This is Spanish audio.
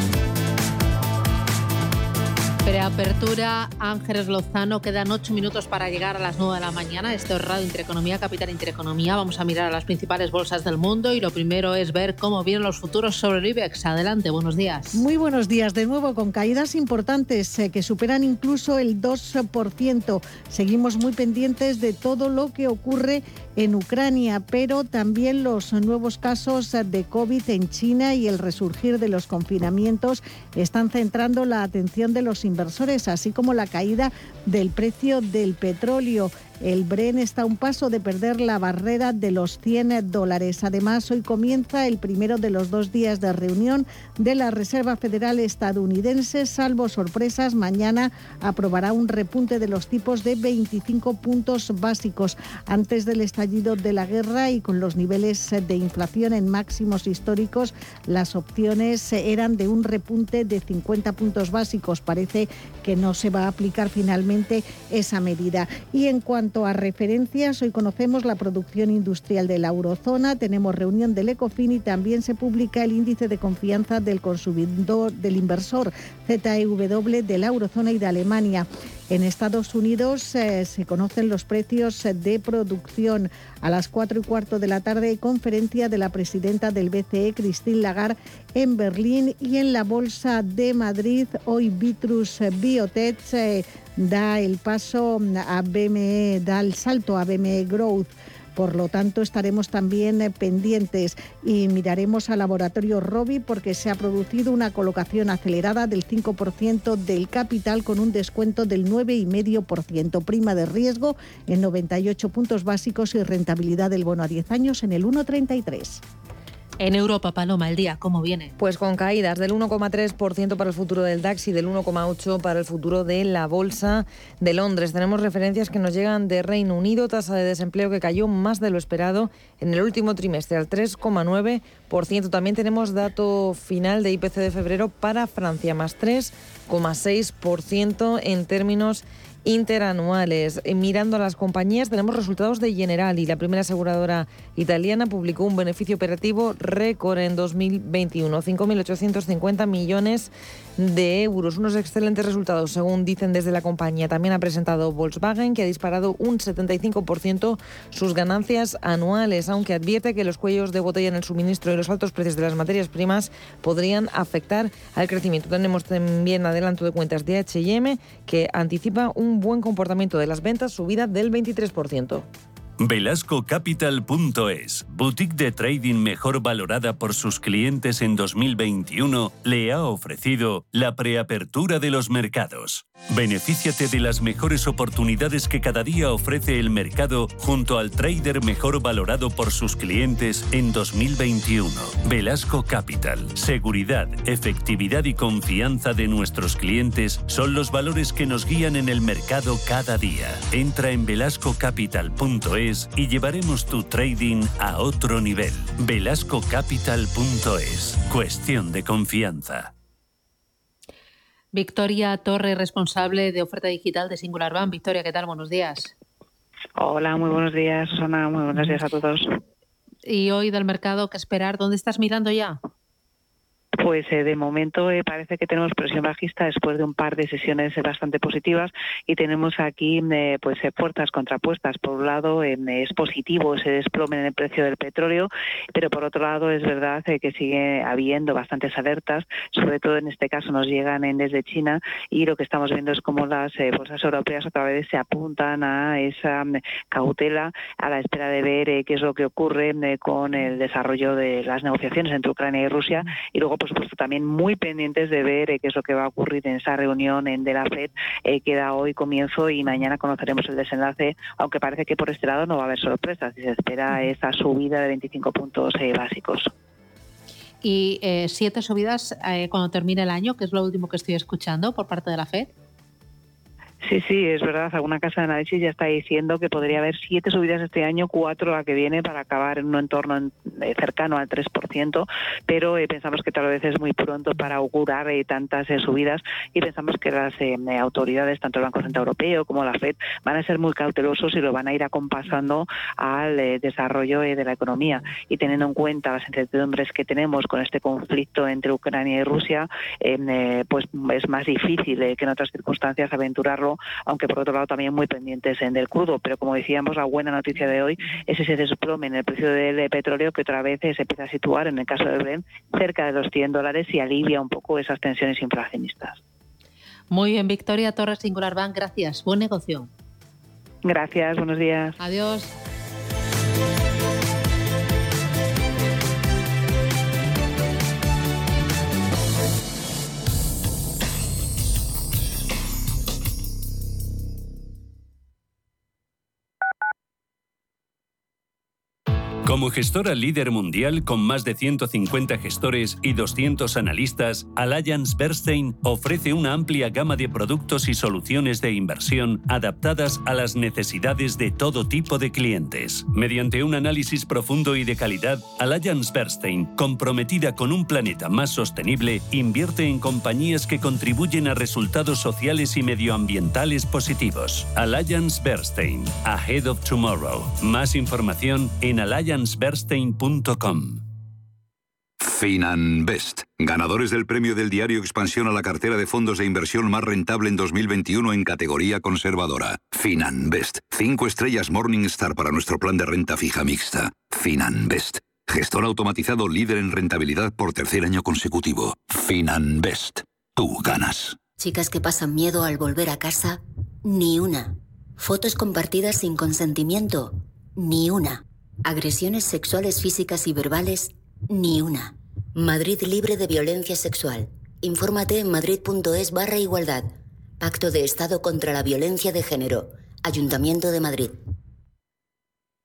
Preapertura, Ángeles Lozano, quedan ocho minutos para llegar a las nueve de la mañana. Esto es Radio Intereconomía, Capital Intereconomía. Vamos a mirar a las principales bolsas del mundo y lo primero es ver cómo vienen los futuros sobre el IBEX. Adelante, buenos días. Muy buenos días, de nuevo con caídas importantes eh, que superan incluso el 2%. Seguimos muy pendientes de todo lo que ocurre en Ucrania, pero también los nuevos casos de COVID en China y el resurgir de los confinamientos están centrando la atención de los inversores, así como la caída del precio del petróleo. El Bren está a un paso de perder la barrera de los 100 dólares. Además, hoy comienza el primero de los dos días de reunión de la Reserva Federal estadounidense. Salvo sorpresas, mañana aprobará un repunte de los tipos de 25 puntos básicos. Antes del estallido de la guerra y con los niveles de inflación en máximos históricos, las opciones eran de un repunte de 50 puntos básicos. Parece que no se va a aplicar finalmente esa medida. Y en cuanto a referencias, hoy conocemos la producción industrial de la eurozona, tenemos reunión del ECOFIN y también se publica el índice de confianza del consumidor, del inversor ZEW de la eurozona y de Alemania. En Estados Unidos eh, se conocen los precios de producción. A las cuatro y cuarto de la tarde, conferencia de la presidenta del BCE, Christine Lagarde, en Berlín y en la Bolsa de Madrid. Hoy Vitrus Biotech eh, da el paso a BME, da el salto a BME Growth. Por lo tanto, estaremos también eh, pendientes y miraremos al laboratorio Robi porque se ha producido una colocación acelerada del 5% del capital con un descuento del 9,5%. Prima de riesgo en 98 puntos básicos y rentabilidad del bono a 10 años en el 1,33. En Europa, Paloma, el día, ¿cómo viene? Pues con caídas del 1,3% para el futuro del DAX y del 1,8% para el futuro de la Bolsa de Londres. Tenemos referencias que nos llegan de Reino Unido, tasa de desempleo que cayó más de lo esperado en el último trimestre, al 3,9%. También tenemos dato final de IPC de febrero para Francia, más 3,6% en términos interanuales. Eh, mirando a las compañías, tenemos resultados de General y la primera aseguradora italiana publicó un beneficio operativo récord en 2021, 5.850 millones de euros. Unos excelentes resultados, según dicen desde la compañía. También ha presentado Volkswagen, que ha disparado un 75% sus ganancias anuales, aunque advierte que los cuellos de botella en el suministro y los altos precios de las materias primas podrían afectar al crecimiento. Tenemos también adelanto de cuentas de H&M, que anticipa un buen comportamiento de las ventas, subida del 23%. VelascoCapital.es, boutique de trading mejor valorada por sus clientes en 2021, le ha ofrecido la preapertura de los mercados. Benefíciate de las mejores oportunidades que cada día ofrece el mercado junto al trader mejor valorado por sus clientes en 2021. Velasco Capital. Seguridad, efectividad y confianza de nuestros clientes son los valores que nos guían en el mercado cada día. Entra en velascocapital.es y llevaremos tu trading a otro nivel. Velascocapital.es. Cuestión de confianza. Victoria Torre, responsable de oferta digital de Singular Bank. Victoria, ¿qué tal? Buenos días. Hola, muy buenos días, Susana. Muy buenos días a todos. Y hoy del mercado, ¿qué esperar? ¿Dónde estás mirando ya? Pues eh, de momento eh, parece que tenemos presión bajista después de un par de sesiones eh, bastante positivas y tenemos aquí pues puertas contrapuestas. Por un lado es positivo ese desplome en el precio del petróleo, pero por otro lado es verdad que sigue habiendo bastantes alertas, sobre todo en este caso nos llegan desde China y lo que estamos viendo es cómo las bolsas europeas otra vez se apuntan a esa cautela a la espera de ver qué es lo que ocurre con el desarrollo de las negociaciones entre Ucrania y Rusia y luego por supuesto, también muy pendientes de ver eh, qué es lo que va a ocurrir en esa reunión en de la FED eh, que da hoy comienzo y mañana conoceremos el desenlace, aunque parece que por este lado no va a haber sorpresas y se espera esa subida de 25 puntos eh, básicos. Y siete subidas cuando termine el año, que es lo último que estoy escuchando por parte de la FED. Sí, sí, es verdad. Alguna casa de análisis ya está diciendo que podría haber siete subidas este año, cuatro la que viene para acabar en un entorno eh, cercano al 3%, pero eh, pensamos que tal vez es muy pronto para augurar eh, tantas subidas y pensamos que las autoridades, tanto el Banco Central Europeo como la FED, van a ser muy cautelosos y lo van a ir acompasando al desarrollo de la economía. Y teniendo en cuenta las incertidumbres que tenemos con este conflicto entre Ucrania y Rusia, pues es más difícil que en otras circunstancias aventurarlo aunque por otro lado también muy pendientes en del crudo. Pero como decíamos, la buena noticia de hoy es ese desplome en el precio del petróleo que otra vez se empieza a situar, en el caso de Brent, cerca de los 100 dólares y alivia un poco esas tensiones inflacionistas. Muy bien, Victoria Torres Singular Bank, gracias. Buen negocio. Gracias, buenos días. Adiós. Como gestora líder mundial con más de 150 gestores y 200 analistas, Allianz Bernstein ofrece una amplia gama de productos y soluciones de inversión adaptadas a las necesidades de todo tipo de clientes. Mediante un análisis profundo y de calidad, Allianz Bernstein, comprometida con un planeta más sostenible, invierte en compañías que contribuyen a resultados sociales y medioambientales positivos. Allianz Bernstein, Ahead of Tomorrow. Más información en Finanbest, ganadores del premio del diario Expansión a la cartera de fondos de inversión más rentable en 2021 en categoría conservadora. Finanbest, cinco estrellas Morningstar para nuestro plan de renta fija mixta. Finanbest, gestor automatizado líder en rentabilidad por tercer año consecutivo. Finanbest, tú ganas. Chicas que pasan miedo al volver a casa, ni una. Fotos compartidas sin consentimiento, ni una. Agresiones sexuales físicas y verbales, ni una. Madrid libre de violencia sexual. Infórmate en madrid.es barra igualdad. Pacto de Estado contra la Violencia de Género. Ayuntamiento de Madrid.